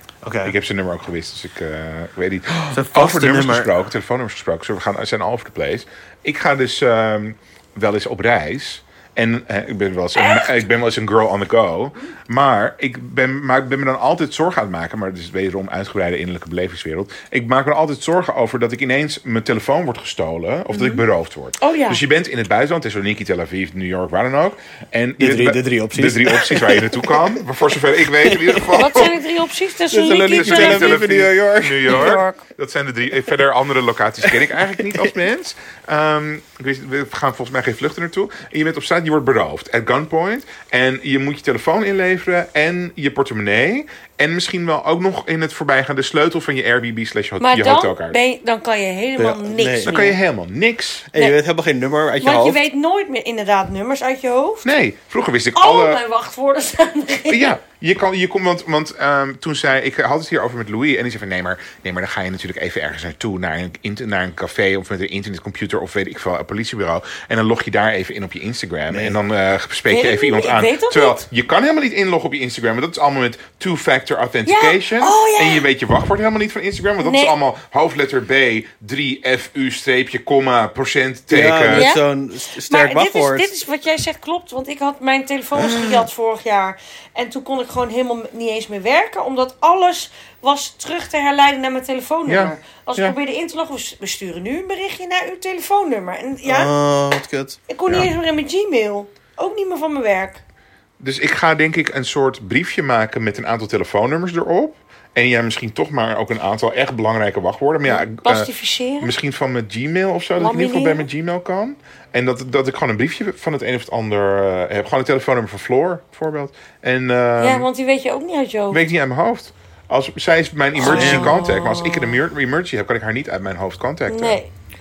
Ik heb zijn nummer ook gewist, dus ik, eh, ik weet niet. Zijn Over vaste nummers nummer. gesproken, telefoonnummers gesproken. Sorry, we gaan, we zijn all over the place. Ik ga dus ehm, wel eens op reis. En eh, ik, ben wel eens een, ik ben wel eens een girl on the go. Maar ik, ben, maar ik ben me dan altijd zorgen aan het maken. Maar het is wederom uitgebreide innerlijke belevingswereld. Ik maak me altijd zorgen over dat ik ineens mijn telefoon wordt gestolen. Of dat Mhm. ik beroofd word. Oh ja. Dus je bent in het buitenland. Thessaloniki, Tel Aviv, New York, waar dan ook. En je bent drie- bij- de drie opties. De drie opties waar je naartoe kan. Maar voor zover ik weet in ieder geval. Wat zijn de drie opties? Dat is een Thessaloniki, Tel Aviv. Tel Aviv, New York. New New York. York. Dat zijn de drie. Eh, Verder andere locaties ken ik eigenlijk niet als mens. Ehm, ik weet, we gaan volgens mij geen vluchten naartoe. En je bent op straat, je wordt beroofd. At gunpoint. En je moet je telefoon inleveren en je portemonnee. En misschien wel ook nog in het voorbijgaan de sleutel van je Airbnb slash hot- Maar je dan, hotelkaart. ben je- dan kan je helemaal Ja, niks nee. Dan meer. kan je helemaal niks. En je weet helemaal geen nummer uit je Want je hoofd. weet nooit meer inderdaad nummers uit je hoofd. Nee, vroeger wist ik Al alle... mijn wachtwoorden staan erin. Ja, je kan, je komt, want, want ehm, toen zei ik had het hier over met Louis en die zei van nee maar, nee, maar dan ga je natuurlijk even ergens naartoe naar een, int- naar een café of met een internetcomputer of weet ik veel, een politiebureau en dan log je daar even in op je Instagram en dan eh spreek Weet je ik even niet, iemand ik aan. weet dat Terwijl niet. je kan helemaal niet inloggen op je Instagram, want dat is allemaal met two-factor authentication Ja, oh ja. en je weet je wachtwoord helemaal niet van Instagram, want dat Nee. is allemaal hoofdletter B 3 F U streepje komma procent teken. Ja, met Ja? zo'n s- sterk maar dit is, wachtwoord. dit is wat jij zegt klopt, want ik had mijn telefoon was gejat vorig jaar. En toen kon ik gewoon helemaal m- niet eens meer werken, omdat alles was terug te herleiden naar mijn telefoonnummer. Ja, Als ja. ik probeerde in te loggen, we s- we sturen nu een berichtje naar uw telefoonnummer. En ja, Oh, wat kut. ik kon Ah, ja. niet eens meer in mijn Gmail. Ook niet meer van mijn werk. Dus ik ga denk ik een soort briefje maken met een aantal telefoonnummers erop. En ja, misschien toch maar ook een aantal echt belangrijke wachtwoorden. Maar ja, ik, eh, Plastificeren? misschien van mijn Gmail of zo. Dat ik in ieder geval bij mijn Gmail kan. En dat, dat ik gewoon een briefje van het een of het ander eh, heb. Gewoon een telefoonnummer van Floor, bijvoorbeeld. En eh, ja, want die weet je ook niet uit je hoofd. weet ik niet uit mijn hoofd. Als, zij is mijn emergency Oh. contact. Maar als ik een emer- emergency heb, kan ik haar niet uit mijn hoofd contacten. Nee.